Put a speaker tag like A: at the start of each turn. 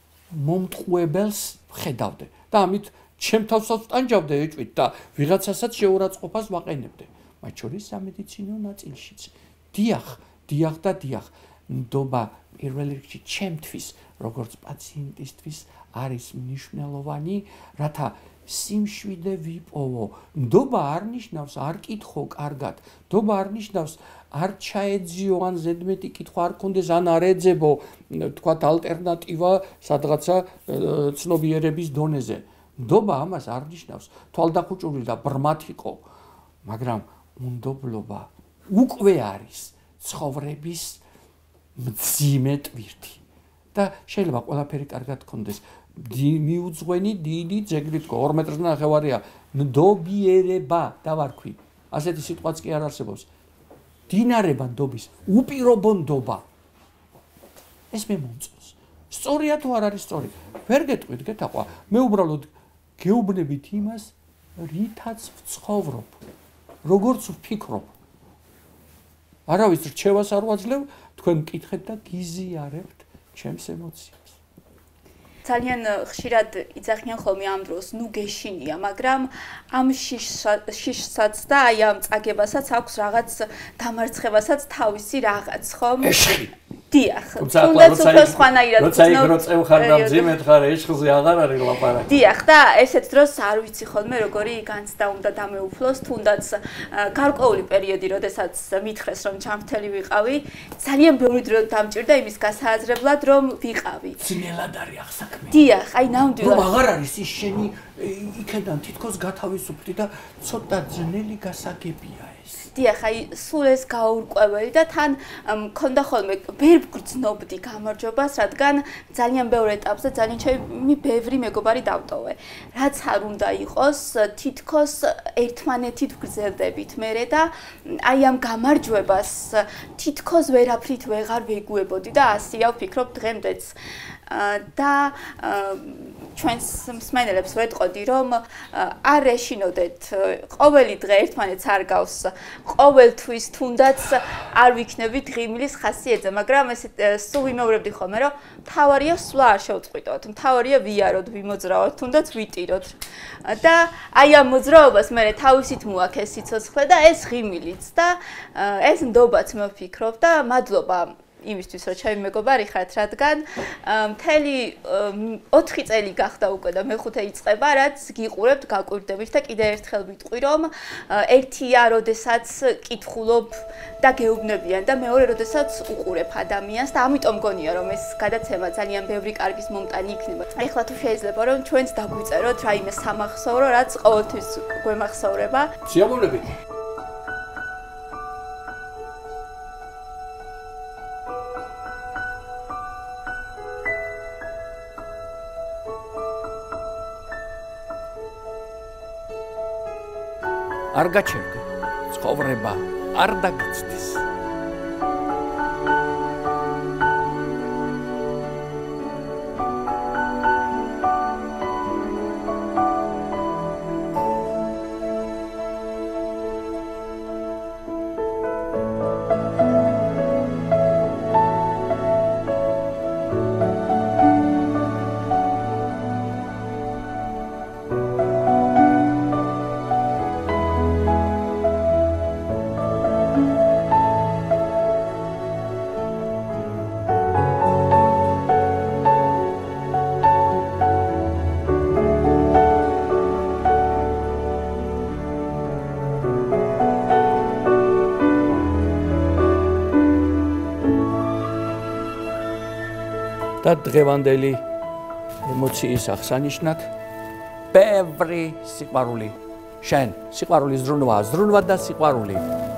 A: მომტყუებელს ხედავდე და ამით ჩემ თავსაც ტანჯავდე ეჭვით და ვიღაცასაც შეურაცხყოფას ვაყენებდე მათ შორის სამედიცინო ნაწილშიც. დიახ, დიახ და დიახ. ნდობა პირველ რიგში ჩემთვის, როგორც პაციენტისთვის არის მნიშვნელოვანი, რათა სიმშვიდე ვიპოვო. ნდობა არ ნიშნავს არ კითხო კარგად. ნდობა არ ნიშნავს არ ჩაეძიო ან ზედმეტი კითხვა არ კონდეს ან არ ეძებო, თქვათ ალტერნატივა სადღაცა ცნობიერების დონეზე. ნდობა ამას არ ნიშნავს თვალდახუჭული და ბრმათ იყო, მაგრამ უნდობლობა უკვე არის ცხოვრების მძიმე ტვირთი. და შეიძლება ყველაფერი კარგად გქონდეს. მიუძღვენი დიდი ძეგლი თქო. 2 მეტრზე ნახევარია. ნდობიერება. დავარქვი. ასეთი სიტყვაც კი არ არსებობს. დინარება ნდობის უპირობო ნდობა ეს მე მომწონს. სწორია თუ არ არის სწორი? ვერ გეტყვით გეთახვა მე უბრალოდ გეუბნებით იმას რითაც ვცხოვრობ როგორც ვფიქრობ. არავის რჩევას არ ვაძლევ, თქვენ მკითხეთ და გიზიარებთ ჩემს ემოციებს.
B: ძალიან ხშირად იძახიან ხოლმე ამ დროს, ნუ გეშინია, მაგრამ ამ შიშსაც და აი ამ წაგებასაც აქვს რაღაც დამარცხებასაც თავისი რაღაც, ხომ? დიახ, თუნდაც უფრო სხვანაირად
A: გწნო. როცა იგრო წევ ხარ და მძიმედ ხარ, ეშხზე აღარ არის ლაპარაკი.
B: დიახ, და ესეთ დროს არ ვიცი ხოლმე როგორი განცდა უნდა დამეუფლოს, თუნდაც გარკვეული პერიოდი, როდესაც მითხრეს რომ ჩამთელი ვიყავი, ძალიან ბევრი დრო დამჭირდა იმის გასააზრებლად, რომ ვიყავი.
A: ძნელად არის ახსაქმე.
B: დიახ, აი ნამდვილად.
A: რომ აღარ არის ის შენი იქიდან თითქოს გათავისუფლდი და ცოტა ძნელი გასაგებია.
B: დიახ, აი სულ ეს გაურკვეველი და თან მქონდა ხოლმე ვერ გრძნობდი გამარჯობას, რადგან ძალიან ბევრ ეტაპზე ძალიან ჩემი ბევრი მეგობარი დავტოვე. რაც არ უნდა იყოს, თითქოს ერთმანეთით გრძელდებით მერე და აი ამ გამარჯვებას თითქოს ვერაფრით ვეღარ ვეგუებოდი და ასია ვფიქრობ დღემდეც. და ჩვენს მსმენელებს ვეტყოდი, რომ არ ეშინოდეთ ყოველი დღე ერთმანეთს არ გავს. ყოველთვის თუნდაც არ ვიქნებით ღიმილის ხასიათზე, მაგრამ ეს სულ ვიმეორებდი ხოლმე, რომ თავარია სვლა არ შევწყვიტოთ. თავარია ვიაროთ, ვიმოძრაოთ, თუნდაც ვიტიროთ. და აი ამ მოძრაობას მე თავისით მოაქეს სიცოცხლე და ეს ღიმილიც და ეს ნდობაც მოფიქრობ და მადლობა იმისთვის რომ ჩემი მეგობარი ხართ, რადგან მთელი 4 წელი გახდა უკვე და მეხუთე იწყება, რაც გიყურებთ, გაკვირდებით და კიდე ერთხელ ვიტყვი, რომ ერთია, როდესაც კითხულობ და გეუბნებიან და მეორე, როდესაც უყურებ ადამიანს და ამიტომ მგონია, რომ ეს გადაცემა ძალიან ბევრი კარგის მომტანი იქნება. ეხლა თუ შეიძლება რომ ჩვენც დაგვიწეროთ რაიმე სამახსოვრო, რაც ყოველთვის გვემახსოვრება.
A: შეამოვნებით. არ გაჩერდე ცხოვრება არ დაგიცდის და დღევანდელი ემოციის აღსანიშნად. ბევრი სიყვარული. შენ სიყვარულის ზრუნვა ზრუნვა და სიყვარული.